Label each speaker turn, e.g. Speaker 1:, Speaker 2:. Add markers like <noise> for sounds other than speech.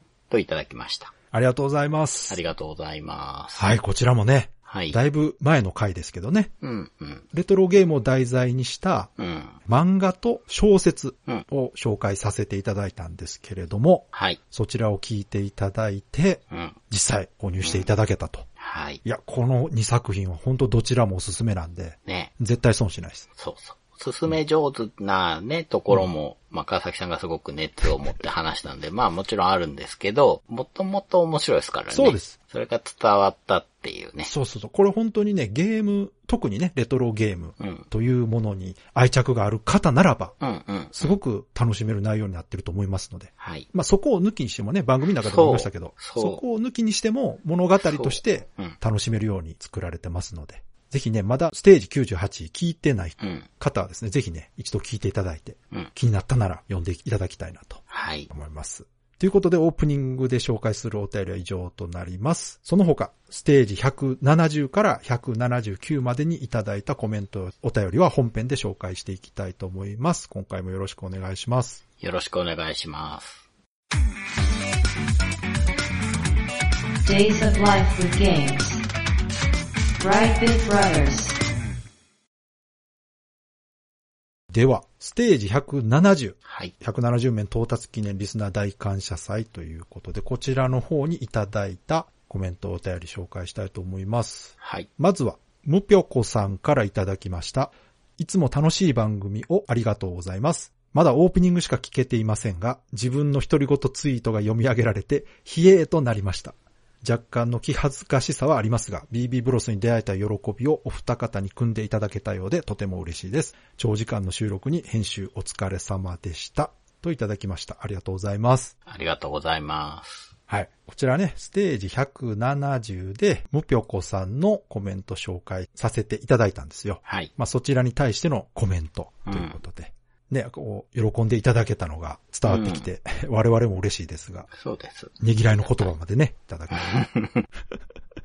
Speaker 1: といただきました。
Speaker 2: ありがとうございま
Speaker 1: あ
Speaker 2: す。
Speaker 1: りがとうございます。
Speaker 2: はい、こちらもね、
Speaker 1: はい。
Speaker 2: だいぶ前の回ですけどね、
Speaker 1: うん、うん、
Speaker 2: レトロゲームを題材にした
Speaker 1: うん。
Speaker 2: 漫画と小説
Speaker 1: うん
Speaker 2: を紹介させていただいたんですけれども、
Speaker 1: はい。
Speaker 2: そちらを聞いていただいて、
Speaker 1: うん。
Speaker 2: 実際購入していただけたと。
Speaker 1: はい。
Speaker 2: いや、この2作品は本当どちらもおすすめなんで、
Speaker 1: ね。
Speaker 2: 絶対損しないです。
Speaker 1: そうそう。おすすめ上手なね、ところも、まあ、川崎さんがすごく熱を持って話したんで、まあもちろんあるんですけど、もともと面白いですからね。
Speaker 2: そうです。
Speaker 1: それが伝わったっていうね。
Speaker 2: そうそうそう。これ本当にね、ゲーム、特にね、レトロゲーム
Speaker 1: うん。
Speaker 2: というものに愛着がある方ならば、
Speaker 1: うんうん。
Speaker 2: すごく楽しめる内容になってると思いますので。
Speaker 1: はい。
Speaker 2: まあそこを抜きにしてもね、番組の中でも言いましたけど、
Speaker 1: そ
Speaker 2: そう
Speaker 1: そう
Speaker 2: こを抜きにしても物語として
Speaker 1: うん。
Speaker 2: 楽しめるように作られてますので、ぜひね、まだステージ98聞いてない
Speaker 1: うん。
Speaker 2: 方はですね、ぜひね、一度聞いていただいて、
Speaker 1: うん。
Speaker 2: 気になったなら読んでいただきたいなと
Speaker 1: はい。
Speaker 2: 思います。ということで、オープニングで紹介するお便りは以上となります。その他、ステージ170から179までにいただいたコメント、お便りは本編で紹介していきたいと思います。今回もよろしくお願いします。
Speaker 1: よろしくお願いします。
Speaker 3: Days of Life with Games. Brightbit Brothers.
Speaker 2: では、ステージ170。
Speaker 1: はい。
Speaker 2: 170面到達記念リスナー大感謝祭ということで、こちらの方にいただいたコメントお便り紹介したいと思います。
Speaker 1: はい。
Speaker 2: まずは、むぴょこさんからいただきました。いつも楽しい番組をありがとうございます。まだオープニングしか聞けていませんが、自分の独り言ツイートが読み上げられて、冷えとなりました。若干の気恥ずかしさはありますが、BB ブロスに出会えた喜びをお二方に組んでいただけたようでとても嬉しいです。長時間の収録に編集お疲れ様でした。といただきました。ありがとうございます。
Speaker 1: ありがとうございます。
Speaker 2: はい。こちらね、ステージ170で、むぴょこさんのコメント紹介させていただいたんですよ。
Speaker 1: はい。
Speaker 2: まあ、そちらに対してのコメントということで。ね、こう、喜んでいただけたのが伝わってき <laughs> て、我々も嬉しいですが、
Speaker 1: そうです。
Speaker 2: ねぎらいの言葉までね、いただく。 <laughs>